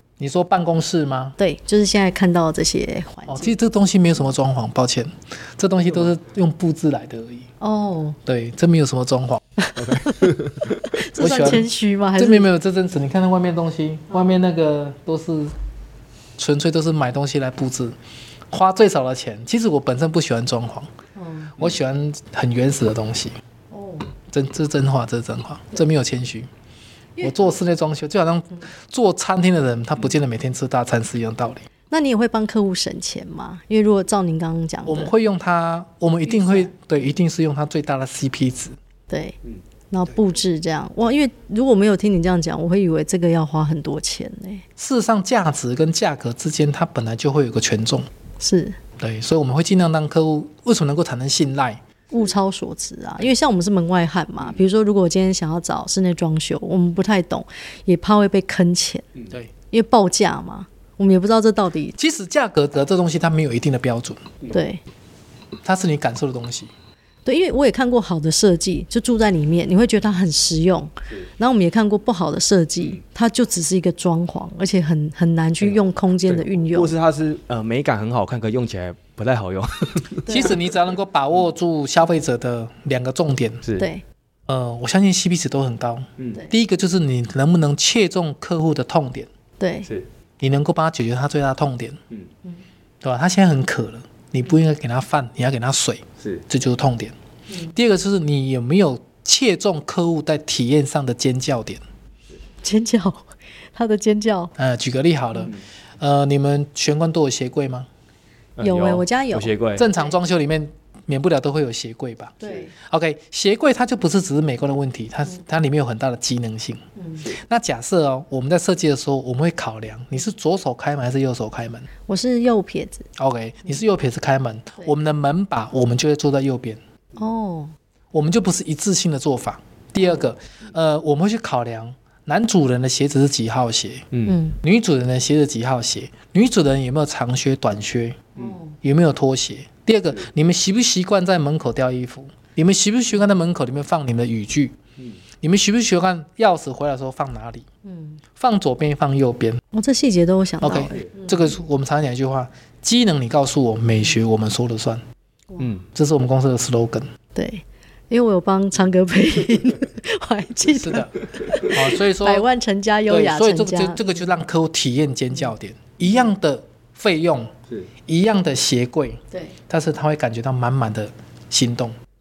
你说办公室吗？对，就是现在看到这些环哦，其境实这东西没有什么装潢，抱歉，这东西都是用布置来的而已。哦，对，这没有什么装潢，哦这算喜欢谦虚吗？还这没是有没有这真实。你看那外面东西，外面那个都是纯粹都是买东西来布置，花最少的钱。其实我本身不喜欢装潢，我喜欢很原始的东西。哦，真这是真话，这是真话，这没有谦虚。我做室内装修，就好像做餐厅的人，他不见得每天吃大餐是一样道理。那你也会帮客户省钱吗？因为如果照您刚刚讲我们的，会用它，我们一定会对，一定是用它最大的 CP 值。对，嗯然后布置这样哇，因为如果没有听你这样讲，我会以为这个要花很多钱呢、事实上，价值跟价格之间，它本来就会有个权重。是对，所以我们会尽量让客户为什么能够产生信赖？物超所值啊，因为像我们是门外汉嘛，比如说如果我今天想要找室内装修，我们不太懂，也怕会被坑钱，对，因为报价嘛，我们也不知道这到底其实价格的这东西它没有一定的标准，对它是你感受的东西。对，因为我也看过好的设计，就住在里面，你会觉得它很实用。然后我们也看过不好的设计，它就只是一个装潢，而且很很难去用空间的运用或。是它是呃美感很好看，可用起来不太好用，其实你只要能够把握住消费者的两个重点，是，对呃，我相信 CP 值都很高。嗯对第一个就是你能不能切中客户的痛点，对是，你能够帮他解决他最大的痛点，嗯对吧？他现在很渴了，你不应该给他饭，你要给他水，是，这就是痛点。第二个就是你有没有切中客户在体验上的尖叫点。尖叫， 它的尖叫呃，举个例好了，呃，你们玄关都有鞋柜吗？呃有欸我家有鞋柜，正常装修里面免不了都会有鞋柜吧对？OK，鞋柜它就不是只是美观的问题，它它里面有很大的机能性。嗯那假设哦，我们在设计的时候，我们会考量你是左手开门还是右手开门。我是右撇子 OK，你是右撇子开门，对我们的门把我们就会坐在右边，哦，我们就不是一致性的做法。第二个，嗯呃，我们会去考量男主人的鞋子是几号鞋，嗯女主人的鞋子几号鞋，女主人有没有长靴、短靴，哦，有没有拖鞋。第二个，你们习不习惯在门口掉衣服？你们习不习惯在门口里面放你们的雨具？你们习不习惯钥匙回来的时候放哪里？嗯，放左边，放右边。我这细节都有想到 OK，欸这个是我们常常讲一句话：机能你告诉我，美学我们说了算。嗯，这是我们公司的 slogan。对，因为我有帮昌哥配音，我还记是得的，哦，所以说百万成家优对，雅所以成这个家，这这个就让客户体验尖叫点，一样的费用，是，一样的鞋柜，对，但是他会感觉到满满的心动，